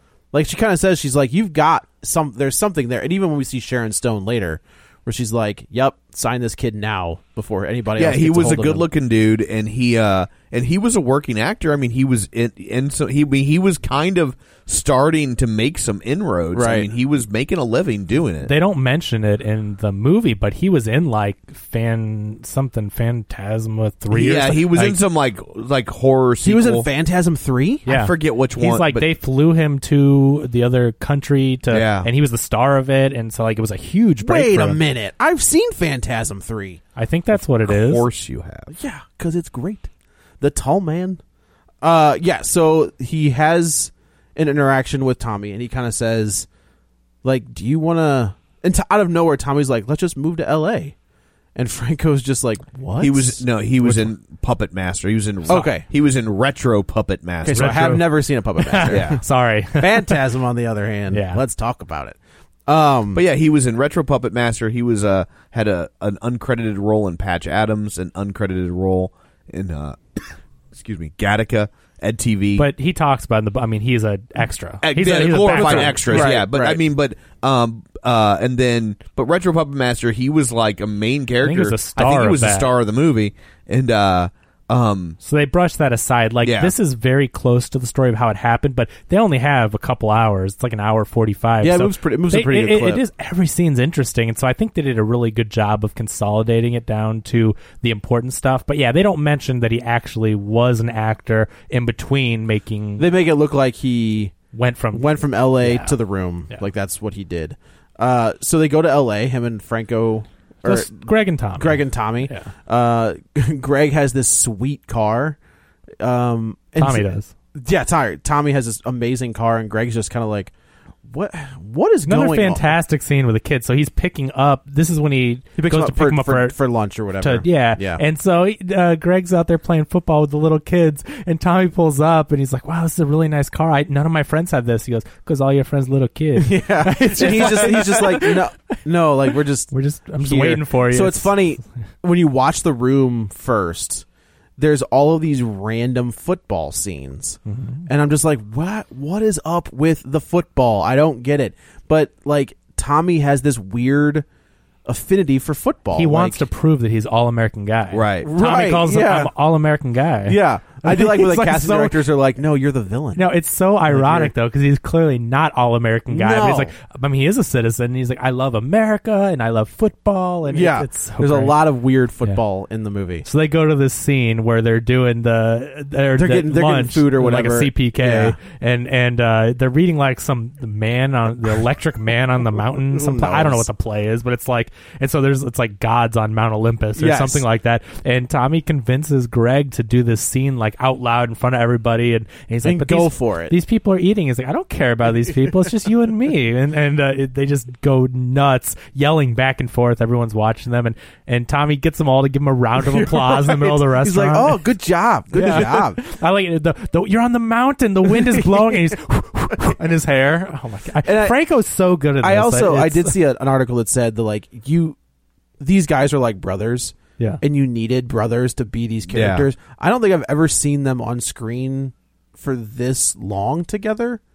Like she kind of says, she's like, "You've got some. There's something there." And even when we see Sharon Stone later, where she's like, "Yep, sign this kid now before anybody." Yeah, else he gets was a hold of him." good looking dude, and he uh and he was a working actor. I mean, he was in, and so he I mean, he was kind of starting to make some inroads. I Right. mean, he was making a living doing it. they don't mention it in the movie, but he was in like fan something Phantasma three. or yeah, something. he was Like, in some like like horror. He Sequel. was in Phantasm Three. Yeah. I forget which He's one. like but they flew him to the other country to, Yeah. and he was the star of it, and so like it was a huge break. Wait for a him. minute, I've seen Phantasm Three. I think that's what it is. of course you have. Yeah, because it's great. The tall man. Uh, yeah. So he has an interaction with Tommy, and he kind of says, "Like, do you want to?" And to, out of nowhere, Tommy's like, "Let's just move to L.A." And Franco's just like, "What?" He was no, he was in Puppet Master. He was in Okay. He was in Retro Puppet Master. Okay, so I have never seen a puppet master. yeah. Sorry. Phantasm, on the other hand, Yeah. let's talk about it. Um, But yeah, he was in Retro Puppet Master. He was uh had a an uncredited role in Patch Adams, an uncredited role in uh excuse me, Gattaca, Ed TV. but he talks about in the. I mean, he's an extra. Uh, He's yeah, a, he's a glorified background. extras, Right, yeah. But I right. mean, but um, uh, and then, but Retro Puppet Master, he was like a main character. was a I think star he of was the that. star of the movie, and uh, um, So they brush that aside. Like Yeah. this is very close to the story of how it happened, but they only have a couple hours. It's like an hour forty five. Yeah, it so moves pretty- it moves a they- pretty good it- clip. it is every scene's interesting, and so I think they did a really good job of consolidating it down to the important stuff. But yeah, they don't mention that he actually was an actor in between making. they make it look like he went from went from L.A. to the room. Yeah. Like that's what he did. Uh, so they go to L.A. Him and Franco, or That's Greg and Tom. Greg and Tommy. Yeah. Uh, Greg has this sweet car. Um, and Tommy does. Yeah, Tommy. Tommy has this amazing car, and Greg's just kind of like, what? What is Another going? on?" fantastic scene with a kid. So he's picking up. This is when he, He picks goes him up to pick for, him up for, for, for lunch or whatever. to- yeah. yeah. And so he- uh, Greg's out there playing football with the little kids, and Tommy pulls up and he's like, "Wow, this is a really nice car. I, none of my friends have this." He goes, "Cause all your friends little kids." Yeah, and he's just he's just like no, no, like we're just We're just- I'm just here." waiting for you. So it's funny when you watch the room first. There's all of these random football scenes, Mm-hmm. and I'm just like, what? What is up with the football? I don't get it. But like Tommy has this weird affinity for football. He wants to Like, prove that he's all American guy. Right. Tommy Right, calls yeah. him all American guy. Yeah, I do like when the It's like casting so- directors are like, no, you're the villain. No, it's so ironic though because he's clearly not all American guy. But No. he's like, I mean, he is a citizen. and he's like, I love America and I love football. And yeah, it's, it's so there's a great. lot of weird football in the movie. So they go to this scene where they're doing the they're, They're the getting- they're getting lunch, food or like a whatever. CPK, Yeah. and and uh, they're reading like some the man on the electric man on the mountain. Some I don't know what the play is, but it's like and so there's it's like gods on Mount Olympus or Yes. something like that. And Tommy convinces Greg to do this scene like out loud in front of everybody, and, and he's like, And "But go these- for it." These people are eating. He's like, I don't care about these people. It's just you and me, and and uh, it, they just go nuts, yelling back and forth. Everyone's watching them, and and Tommy gets them all to give him a round of applause in the middle of the He's like, restaurant. oh, good job, good Yeah. job. I like it. The, the, you're on the mountain. The wind is blowing, and he's in his hair. Oh my god! And I- Franco's so good at. I this. also I it's- did see a, an article that said that like you these guys are like brothers. Yeah. And you needed brothers to be these characters. I don't think I've ever seen them on screen for this long together.